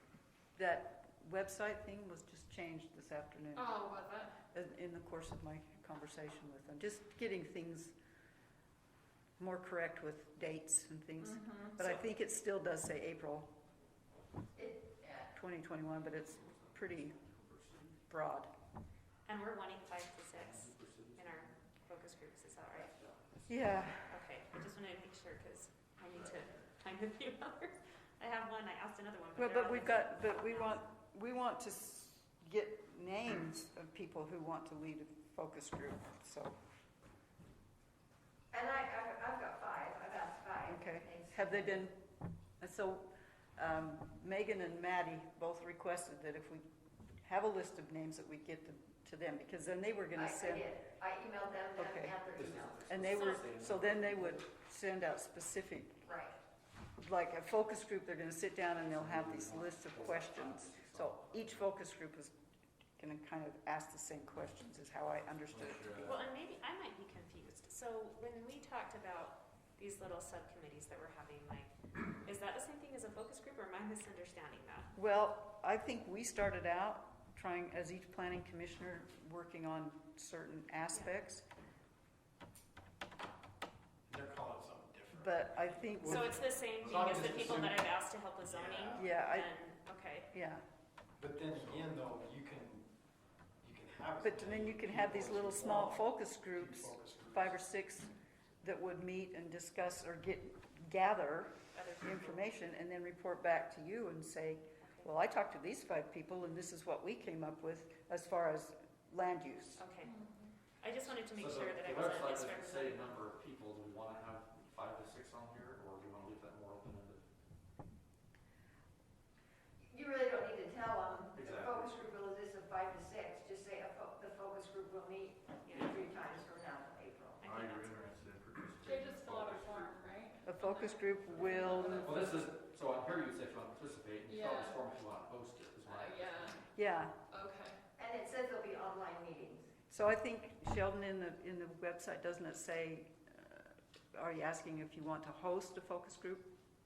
that website thing was just changed this afternoon Oh, was it? in- in the course of my conversation with them, just getting things more correct with dates and things. Mm-hmm. But I So- think it still does say April It, yeah. 2021, but it's pretty broad. And we're wanting five to six in our focus groups. Is that right? Yeah, Okay. I just wanted to make sure because I need to find a few others. I have one. I asked another one. well, they're Um, but on we've this- got, but we want, we want to s- get names of people who want to lead a focus group, so, And I, I've, I've got five, I've asked five. okay. names. Have they been, uh, so um, Megan and Maddie both requested that if we have a list of names that we get them- to them, because then they were I, I gonna send, did, I emailed them, them Okay. and their This is- email, and they were, So- so then they would send out specific, right. like a focus group, they're gonna sit down and they'll have these lists of questions. So each focus group is gonna kind of ask the same questions, is how I understood it to be. Well, and maybe I might be confused. So when we talked about these little subcommittees that we're having, like, is that the same thing as a focus group or am I misunderstanding that? Well, I think we started out trying, as each planning commissioner, working on certain aspects, They're calling it something different. but I think, So it's the same thing as the people that I've asked to help with zoning? yeah, I, And, okay, yeah. But then again, though, you can, you can have. as But many then you can have these people as little you small want, focus few groups, focus groups. five or six, that would meet and discuss or get, gather other people. information and then report back to you and say, Okay. well, I talked to these five people and this is what we came up with as far as land use. Okay. I just wanted to make So sure the- that I the wasn't website doesn't Say misrepresenting. number of people, do we wanna have five to six on here, or do we wanna leave that more open ended? You really don't need to tell them, the Exactly. focus group will exist of five to six, just say a fo- the focus group will meet Yeah. three times from now in April. I Are think you that's- interested in participating? They just fill out a form, right? A focus group will, Well, this is, so on here you say if you wanna participate, and you fill out this Yeah. form if you wanna post it, is my. Uh, yeah. yeah. Okay. And it says there'll be online meetings. So I think Sheldon, in the, in the website, doesn't it say, uh, are you asking if you want to host a focus group?